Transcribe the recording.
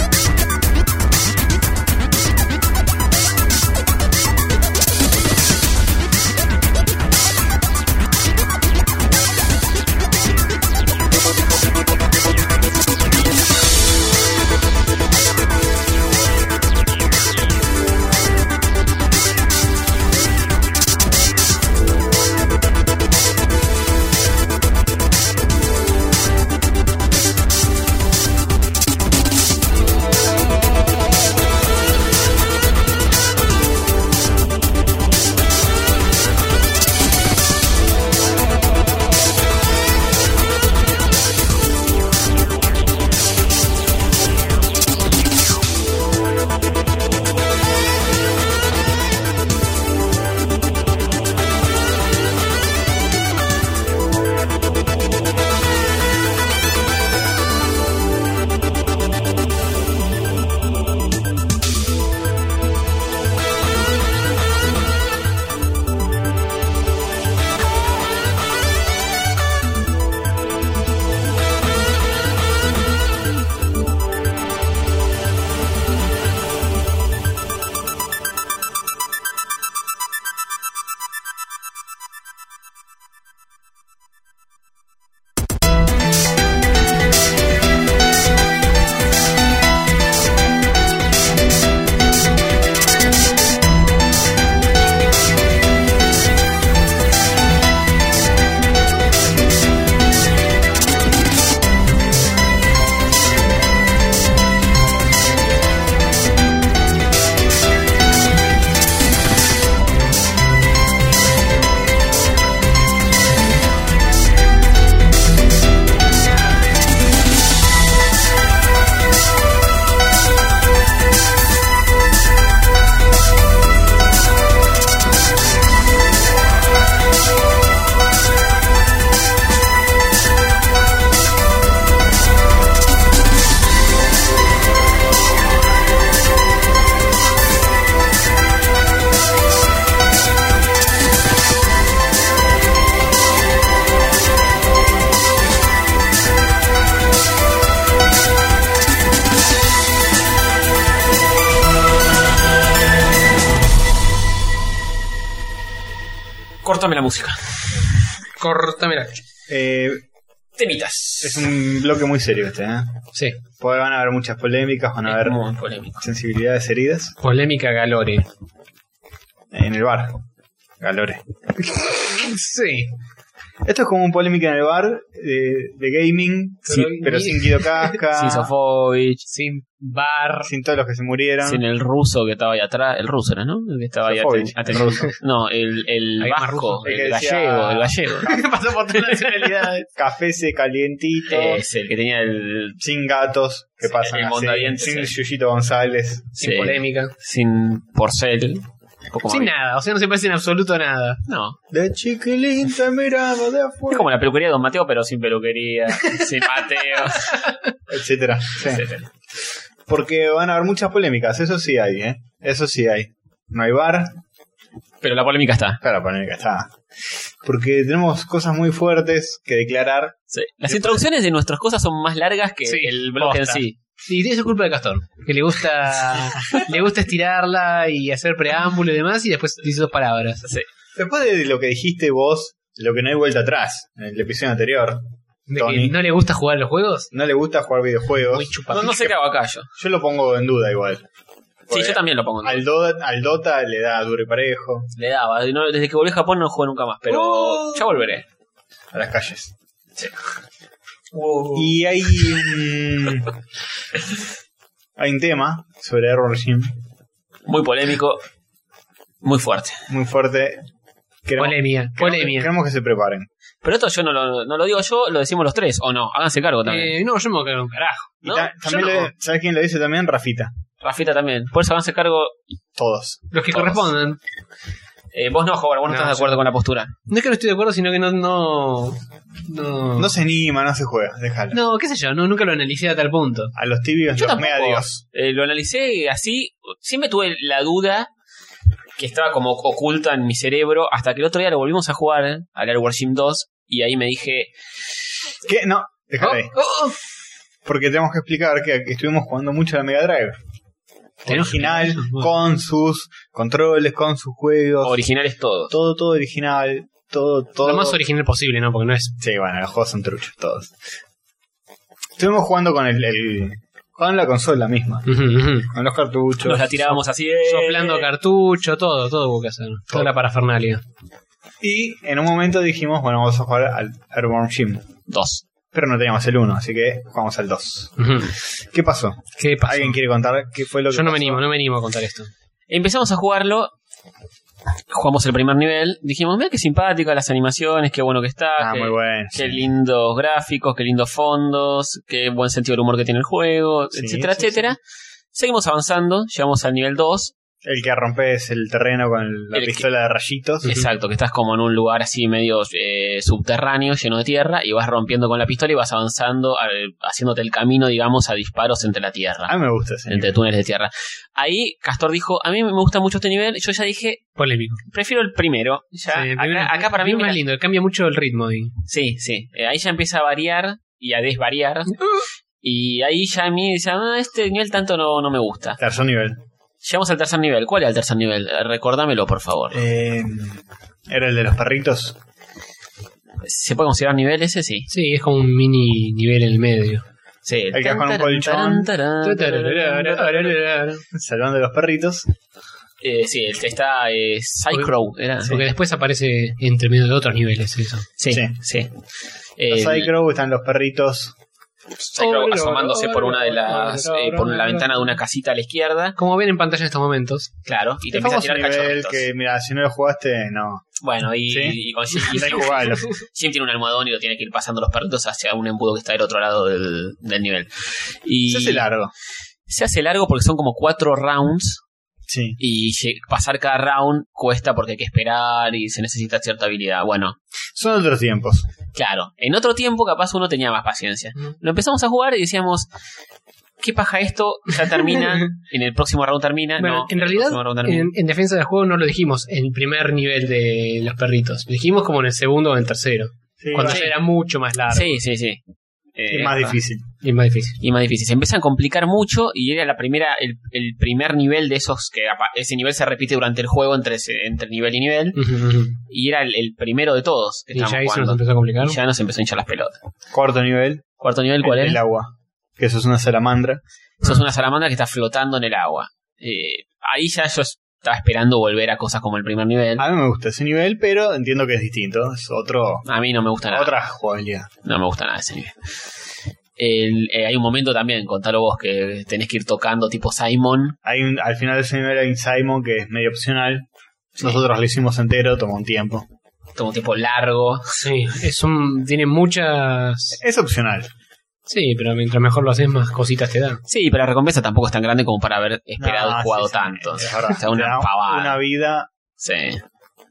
Córtame la música. Córtame la Eh, Temitas. es un bloque muy serio este, ¿eh? Sí. Porque van a haber muchas polémicas, van a haber muy polémico. sensibilidades heridas Polémica Galore. en el bar. Galore. Sí. Esto es como un polémica en el bar eh, de gaming, Pero sin- hoy- pero sin Guido Casca, Sin Sofovich. Sin bar. sin todos los que se murieron. Sin el ruso que estaba ahí atrás. El ruso era, ¿no? El que estaba ahí Sofovich, aten- aten- el ruso. No, el, el Hay más vasco. rusos. El que El decía- gallego. El gallego. Pasó por todas las nacionalidades. Café se calientito, Es el que tenía el. sin gatos que Eh, Sí, pasan el así, mondadientes, sin eh. Yuyito González. Sin sí, polémica. Sin porcel. un poco Sin más- nada. O sea, no se parece en absoluto a nada. No. La chiquilita miraba de Es afuera. como la peluquería de Don Mateo, pero sin peluquería. sin Mateo. Etcétera. Sí. etcétera. Porque van a haber muchas polémicas, eso sí hay, ¿eh? Eso sí hay. No hay bar, Pero la polémica está. claro, polémica está. Porque tenemos cosas muy fuertes que declarar. Sí. Las introducciones de nuestras cosas son más largas que Sí, el blog en posta. sí. Y eso es culpa de Castor. Que le gusta, le gusta estirarla y hacer preámbulo y demás. Y después dice dos palabras. Después de lo que dijiste vos, lo que no hay vuelta atrás, en el episodio anterior, De Tony. que no le gusta jugar a los juegos. no le gusta jugar videojuegos. Muy No, chupado. no sé qué hago acá yo. Yo lo pongo en duda igual. Sí, Porque yo también lo pongo. en duda. Al, Do- al Dota le da duro y parejo Le daba. y no- desde que volví a Japón no jugué nunca más, pero ya volveré. a las calles. Y Y hay un, hay un tema sobre Error Jim muy polémico, muy fuerte. muy fuerte. Queremos, Polemia. queremos- Polemia. queremos que se preparen. Pero esto yo no lo, no lo digo yo, lo decimos los tres, o no. Háganse cargo también. Eh, no, yo me voy a cagar un carajo. Y ¿no? ta- Yo también no. le- ¿Sabes quién lo dice también? Rafita. Rafita también. Por eso háganse cargo. Todos. Los que Todos. correspondan. Eh, vos no, Howard, vos no, No, estás de yo acuerdo con la postura. No es que no estoy de acuerdo, sino que no. No, no, No se anima, no se juega, déjalo. No, qué sé yo, no, nunca lo analicé a tal punto. A los tibios Yo los tampoco. mea Dios. Eh, lo analicé así, siempre tuve la duda que estaba como oculta en mi cerebro, hasta que el otro día lo volvimos a jugar eh, al Airwar Gym 2, y ahí me dije, ¿Qué? No, déjalo ahí. Oh, oh, oh. Porque tenemos que explicar que que estuvimos jugando mucho a la Mega Drive. Tenemos que- Original, con sus controles, con sus juegos. original es todo. todo, todo original. Todo, todo. oh. Lo más original posible, ¿no? Porque no es. Sí, bueno, los juegos son truchos todos. Estuvimos jugando con el, el- con la consola misma, Ujú, ujú. con los cartuchos. Nos la tirábamos así de... Soplando cartucho, todo, todo hubo que hacer. Todo. Toda la parafernalia. Y en un momento dijimos, bueno, vamos a jugar al Airborne Gym. Dos. Pero no teníamos el 1, así que jugamos al 2. Ujú. ¿Qué pasó? ¿Qué pasó? ¿Alguien quiere contar qué fue lo que Yo no me pasó? animo, no me animo a contar esto. Empezamos a jugarlo. Jugamos el primer nivel. Dijimos, mira qué simpática las animaciones, qué bueno que está. Ah, qué, muy bueno. qué sí. lindos gráficos, qué lindos fondos, qué buen sentido del humor que tiene el juego, Sí, etcétera, sí, etcétera. Seguimos avanzando, llegamos al nivel 2. El que rompes el terreno con el- la El que- pistola de rayitos. Exacto, que estás como en un lugar así medio eh, subterráneo, lleno de tierra, y vas rompiendo con la pistola y vas avanzando, al- haciéndote el camino, digamos, a disparos entre la tierra. Ah, A mí me gusta ese. entre nivel. túneles de tierra. Ahí Castor dijo, a mí me gusta mucho este nivel, yo ya dije, Polémico. prefiero el primero. Ya, Sí, acá, Eh, primero- acá para mí primero me es lindo, cambia mucho el ritmo. ahí. Sí, sí. Eh, ahí ya empieza a variar y a desvariar. Y ahí ya a mí dice, ah, este nivel tanto no, no me gusta. Tercer nivel. Llegamos al tercer nivel. ¿Cuál es el tercer nivel? Eh, Recordámelo, por favor. Eh, era el de los perritos. ¿Se puede considerar nivel ese? Sí. Sí, es como un mini nivel en el medio. Sí. El que va con un colchón. Ah, Salvando de los perritos. Eh, sí, el que está eh, Psychrow. Era. Sí, Porque después aparece entre medio de otros niveles eso. sí. Sí. El- Los Psychrow están los perritos. Psychrow asomándose por una de las eh, por la ventana de una casita a la izquierda, Como ven en pantalla en estos momentos, claro, y te El empieza a famoso tirar nivel cachorritos. que, mira, si no lo jugaste, no. Bueno, y, Sí. y con Jim, Hay que jugarlo. Jim tiene un almohadón y lo tiene que ir pasando los perritos hacia un embudo que está del otro lado del, del nivel. Y Se hace largo. se hace largo porque son como cuatro rounds Sí. y lle- pasar cada round cuesta porque hay que esperar y se necesita cierta habilidad. Bueno, Son otros tiempos. claro, en otro tiempo capaz uno tenía más paciencia. Ujú. Lo empezamos a jugar y decíamos, ¿qué paja esto? Ya termina, en el próximo round termina. Ah, Bueno, no, en el realidad, próximo round termina. en, en defensa del juego no lo dijimos en el primer nivel de los perritos. Lo dijimos como en el segundo o en el tercero. cuando sí. ya era mucho más largo. Sí, sí, sí. Eh, Es más difícil. Y más difícil. y más difícil. Se empiezan a complicar mucho y era la primera, el, el primer nivel de esos que apa- ese nivel se repite durante el juego entre, ese- entre nivel y nivel. Y era el, el primero de todos que Y ya estaban ahí se nos jugando. empezó a complicar. Y ya nos empezó a hinchar las pelotas. Cuarto nivel. Cuarto nivel, ¿cuál el, es? del agua. Que eso es una salamandra. Mm. Sos una salamandra que está flotando en el agua. Eh, ahí ya yo estaba esperando volver a cosas como el primer nivel. A mí me gusta ese nivel, pero entiendo que es distinto. Es otro, A mí no me gusta nada. otra jugabilidad. No me gusta nada ese nivel. El- eh, hay un momento también, contalo vos, que tenés que ir tocando tipo Simon. Hay un- al final de ese nivel hay un Simon que es medio opcional. Nosotros lo hicimos entero, tomó un tiempo. Como tipo largo. Sí, es un, tiene muchas... Es opcional. Sí, pero mientras mejor lo haces, más cositas te da. Sí, pero la recompensa tampoco es tan grande como para haber esperado No, y jugado sí, sí, tanto. es verdad. O sea, una Te da pavada. una vida. Sí.